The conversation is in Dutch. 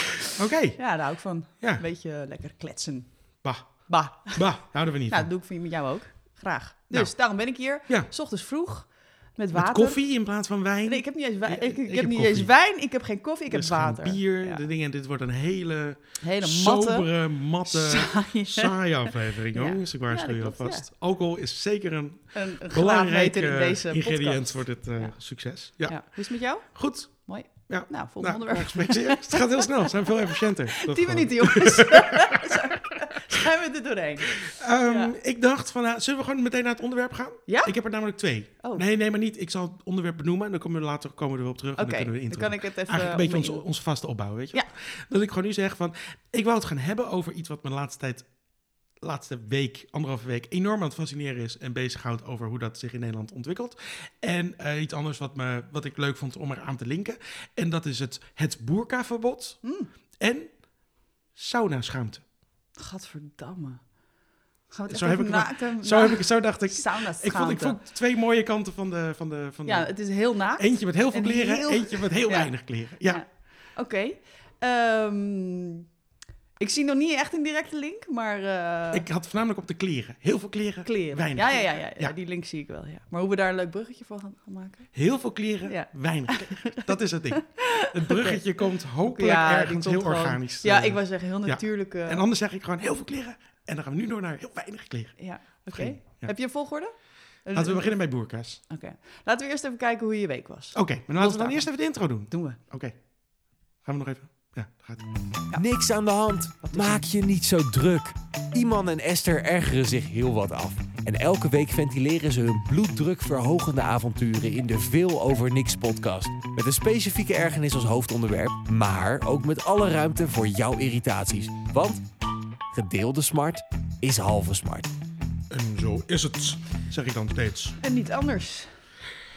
Oké, Ja, daar hou ik van. Ja. Een beetje eh, lekker kletsen. bah, Bah. bah, houden we niet Nou, van. dat doe ik voor- met jou ook. Graag. Dus Nou. daarom ben ik hier. Ja. S ochtends vroeg. Met Met water. koffie in plaats van wijn. Nee, ik heb niet eens wijn. Ik, Ik- ik, ik heb, heb niet koffie. eens wijn. Ik heb geen koffie. Ik Dus heb geen water. bier, Ja. de dingen. Dit wordt een hele, Hele matte. sobere, matte, saaie- saaie aflevering, Ja. jongens. Ik waarschuw Ja, je dat klopt, alvast. Alcohol is zeker een Een, een belangrijk graadmeter in eh, deze ingrediënt podcast. voor dit eh, Ja. succes. Ja, Ja. Hoe is het met jou? goed. Nou, volgende Nou, onderwerp. maar gefeliciteerd. het gaat heel snel. Ze zijn veel efficiënter. Dat Die gewoon. minuten, jongens. Zijn we er doorheen? Ehm, Ja. Ik dacht van, nou, zullen we gewoon meteen naar het onderwerp gaan? Ja? Ik heb er namelijk twee. Oh. Nee, nee, maar niet. Ik zal het onderwerp benoemen en dan komen we later komen we er weer op terug. Oké, en dan kunnen we de intro. dan kan ik het even... Eigenlijk een beetje opnieuw- onze, onze vaste opbouw, weet je? Ja. Dat ik gewoon nu zeg van, ik wou het gaan hebben over iets wat me de laatste tijd, laatste week, anderhalve week, enorm aan het fascineren is en bezighoudt over hoe dat zich in Nederland ontwikkelt. En eh, iets anders wat, me, wat ik leuk vond om eraan te linken. En dat is het, het boerkaverbod Hmm. en sauna-schaamte. Gadverdamme. Gaan we het Zo even heb ik na- het te- Zo, na- heb ik, zo dacht ik, Sauna Ik vond, ik schaamte. vond twee mooie kanten van de... Van de, van de Ja, het is heel naakt. eentje met heel veel en kleren, heel- eentje met heel Ja. weinig kleren. Ja, Ja. Oké. Ehm, ik zie nog niet echt een directe link, maar... eh, ik had voornamelijk op de kleren. Heel veel kleren, Kleren. weinig Ja, ja, ja, ja, kleren. ja, Die link zie ik wel, ja. Maar hoe we daar een leuk bruggetje voor gaan, gaan maken. Heel veel kleren, Ja. weinig kleren. Dat is het ding. Het bruggetje komt hopelijk ja, die ergens komt heel gewoon- organisch. Ja, eh, ik wou zeggen, heel natuurlijke... En anders zeg ik gewoon heel veel kleren. En dan gaan we nu door naar heel weinig kleren. Ja, oké. Geen- ja. Heb je een volgorde? Laten we beginnen bij boerka's. Oké. Laten we eerst even kijken hoe je week was. Oké, maar laten we dan daarvan. eerst even de intro doen. Doen we. Oké. Gaan we nog even... Ja, daar gaat het. Niks aan de hand. Maak je niet zo druk. Iman en Esther ergeren zich heel wat af. En elke week ventileren ze hun bloeddrukverhogende avonturen in de Veel Over Niks podcast. Met een specifieke ergernis als hoofdonderwerp, maar ook met alle ruimte voor jouw irritaties. Want gedeelde smart is halve smart. En zo is het, zeg ik dan steeds. En niet anders.